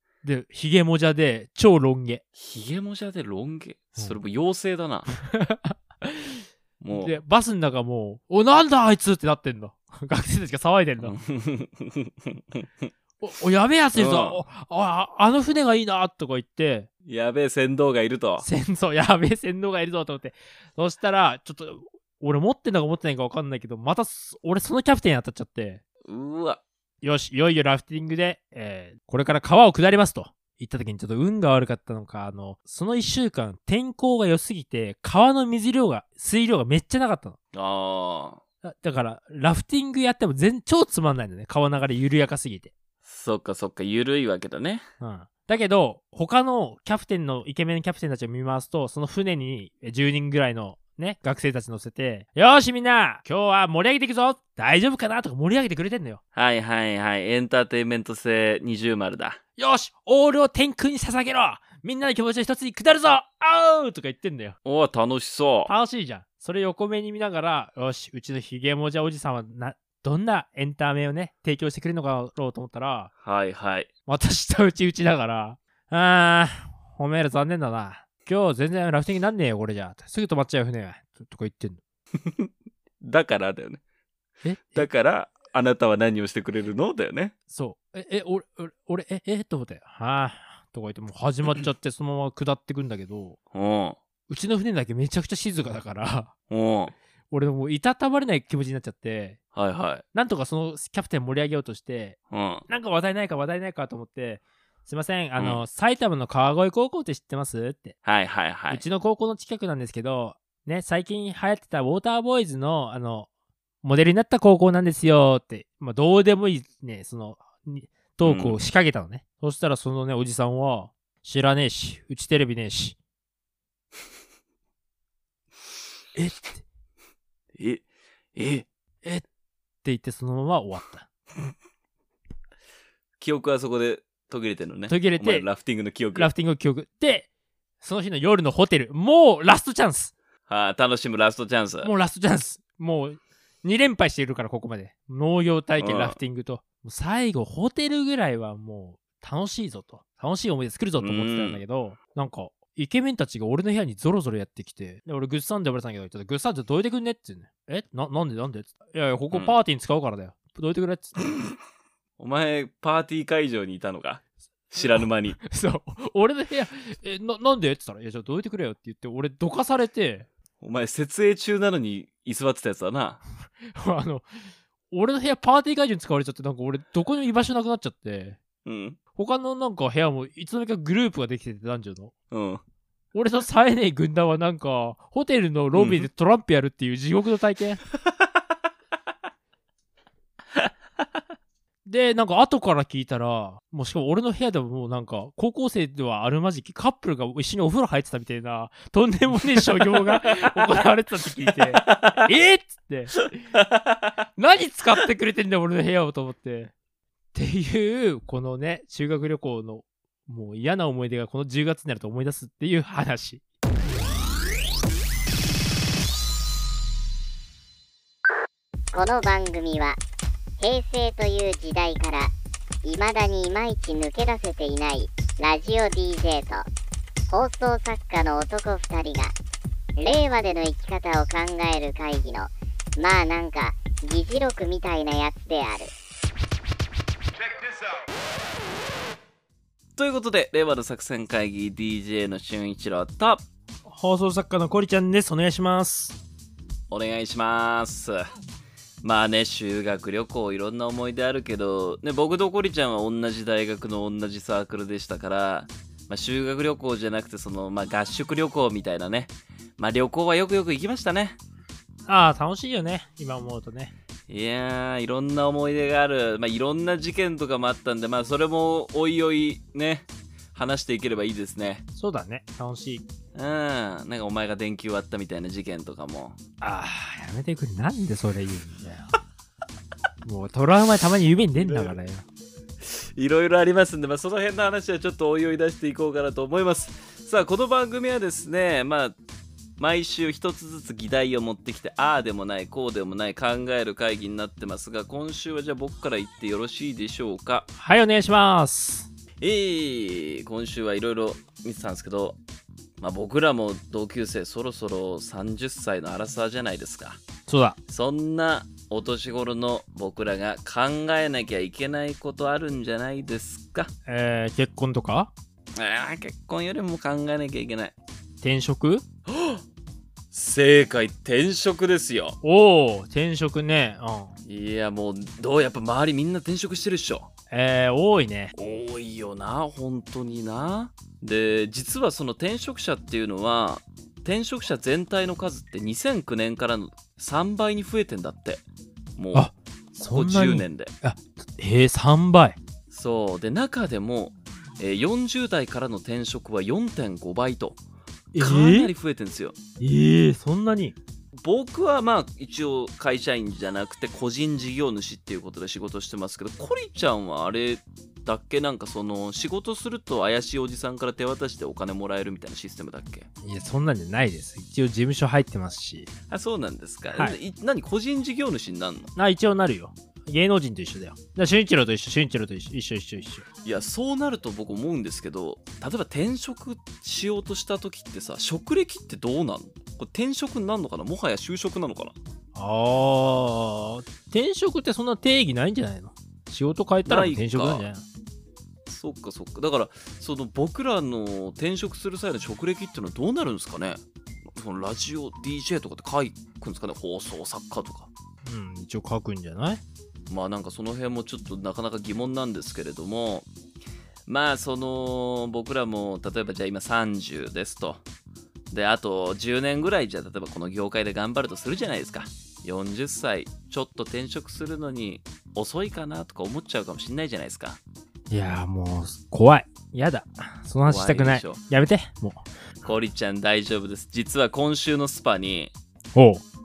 で、ヒゲもじゃで、超ロン毛。ヒゲもじゃでロン毛うんそれも妖精 だな。もう。で、バスの中もう、お、なんだあいつってなってんの。 学生たちが騒いでんの。 お、おやべえやついるぞ、おあ、あの船がいいなとか言って、やべえ船頭がいると。戦争、 やべえ船頭がいるぞと思って。そしたら、ちょっと、俺持ってんのか持ってないか分かんないけど、またそ、俺そのキャプテンに当たっちゃって、うわ。よし、いよいよラフティングで、えーこれから川を下りますと。行った時にちょっと運が悪かったのか、あの、その一週間、天候が良すぎて、川の水量が、水量がめっちゃなかったの。ああ。だだから、ラフティングやっても全超つまんないんだね。川流れ緩やかすぎて。そっかそっか、ゆるいわけだね。うん。だけど、他のキャプテンの、イケメンキャプテンたちを見回すと、その船にえ10人ぐらいのね、学生たち乗せて、よーしみんな今日は盛り上げていくぞ大丈夫かなとか盛り上げてくれてんのよ。はいはいはい。エンターテインメント性二重丸だ。よしオールを天空に捧げろみんなの気持ちを一つに下るぞあおうとか言ってんだよ。おお、楽しそう。楽しいじゃん。それ横目に見ながら、よし、うちのヒゲもじゃおじさんはな、どんなエンターメをね、提供してくれるのかろうと思ったら、はいはい。また下打ち打ちだから。あー、おめえら残念だな。今日全然ラフティングなんねえよ、これじゃ。すぐ止まっちゃうよ船は。ととか言ってんの。だからだよね。えだから、あなたは何をしてくれるのだよね。そう。え、え、俺、俺、俺え、え、と思って。はあ、とか言って、もう始まっちゃって、そのまま下ってくんだけど、おううちの船だけめちゃくちゃ静かだから、おう俺もういたたまれない気持ちになっちゃって、はいはい。なんとかそのキャプテン盛り上げようとして、うん。なんか話題ないか話題ないかと思って、すいません、あの、う埼玉の川越高校って知ってますって。はいはいうはうい。ちの高校の近くなんですけど、ね、最近流行ってたウォーターボーイズの、あの、モデルになった高校なんですよって、まあ、どうでもいいね、その、にトークを仕掛けたのね。そしたらそのね、おじさんは、知らねえし、うちテレビねえし。えって、ってえ、え、言ってそのまま終わった。記憶はそこで途切れてるのね。途切れてお前ラフティングの記憶。ラフティングの記憶。で、その日の夜のホテル、もうラストチャンスはい楽しむラストチャンス。もうラストチャンス。もう2連敗しているから、ここまで。農業体う験、んラフティングと。もう最後、ホテルぐらいはもう楽しいぞと。楽しい思い出作るぞと思ってたんだけど、なんか、イケメンたちが俺の部屋にゾロゾロやってきて、で俺、グッサンで呼ばれたんだけど、ちょっとグッサンってどいてくんねって言うね。えな、なんでなんでって言っていやいや、ここうんパーティーに使うからだよ。どいてくれ って言っお前、パーティー会場にいたのか知らぬ間に。て。そう。俺の部屋、え、な、なんでって言ったら、いや、じゃあどいてくれよって言って、俺、どかされて、 お前、設営中なのに居座ってたやつだな。あの、俺の部屋パーティー会場に使われちゃって、なんか俺、どこにも居場所なくなっちゃって。うん。他のなんか部屋もいつの間にかグループができてて男女の。うん。俺の冴えねえ軍団はなんかホテルのロビーでトランプやるっていう地獄の体験。で、なんか後から聞いたら、もうしかも俺の部屋でももうなんか高校生ではあるまじきカップルが一緒にお風呂入ってたみたいなとんでもねえ所業が行われてたって聞いて、えーっつって、何使ってくれてんだよ俺の部屋をと思って。っていう、このね、修学旅行のもう嫌な思い出がこの10月になると思い出すっていう話。この番組は平成という時代から未だにいまいち抜け出せていないラジオ DJ と放送作家の男2人が令和での生き方を考える会議のまあなんか議事録みたいなやつである。ということで、令和の作戦会議 DJ の俊一郎と、放送作家のコリちゃんです。お願いします。お願いします。まあね、修学旅行いろんな思い出あるけど、ね、僕とコリちゃんは同じ大学の同じサークルでしたから、まあまあ、修学旅行じゃなくてその、まあ、合宿旅行みたいなね、まあ、旅行はよくよく行きましたねああ、楽しいよね。今思うとね。いやーいろんな思い出がある、まあ、いろんな事件とかもあったんで、まあ、それもおいおいね話していければいいですねそうだね。楽しい。うんなんかお前が電球割ったみたいな事件とかもああ、やめてくれ。なんでそれ言うんだよ。 もうトラウマたまに夢に出んだからよ。いろいろありますんで、まあ、その辺の話はちょっとおいおい出していこうかなと思いますさあこの番組はですねまあ毎週一つずつ議題を持ってきてああでもないこうでもない考える会議になってますが今週はじゃあ僕から言ってよろしいでしょうかはい、お願いします。えー、今週はいろいろ見てたんですけど、まあ、僕らも同級生そろそろ30歳のアラサーじゃないですかそうだ。そんなお年頃の僕らが考えなきゃいけないことあるんじゃないですかえー、結婚とかあー結婚よりも考えなきゃいけない転職正解転職ですよおお、転職ね。うん。いやもうどうやっぱ周りみんな転職してるっしょえー、多いね。多いよな本当になで実はその転職者っていうのは転職者全体の数って2009年からの3倍に増えてんだってもうこあこそんな10に。年でえー、3倍。そうで中でもえー40代からの転職は4.5倍とえかなーり、増えてんですよ、えー、そんなに僕はまあ一応会社員じゃなくて個人事業主っていうことで仕事してますけどコリちゃんはあれだっけなんかその仕事すると怪しいおじさんから手渡しでお金もらえるみたいなシステムだっけいや、そんなんじゃないです。一応事務所入ってますし。あそうなんですか、、はい何個人事業主になんのあ、一応なるよ。芸能人と一緒だよ。だから俊一郎と一緒、俊一郎と一緒、一緒、一緒、一緒。いやそうなると僕思うんですけど例えば転職しようとした時ってさ職歴ってどうなんのこれ転職になるのかなもはや就職なのかなあー、転職ってそんな定義ないんじゃないの仕事変えたらもう転職なんじゃないのそっかそっかだからその僕らの転職する際の職歴っていうのはどうなるんですかねそのラジオ DJ とかって書いくんですかね放送作家とかうん、一応書くんじゃないまあなんかその辺もちょっとなかなか疑問なんですけれどもまあその僕らも例えばじゃあ今30ですとであと10年ぐらいじゃあ例えばこの業界で頑張るとするじゃないですか40歳ちょっと転職するのに遅いかなとか思っちゃうかもしんないじゃないですかいやーもう、怖い。やだ。その話したくない。怖いでやめて、もう。コリちゃん大丈夫です実は今週のスパにおう。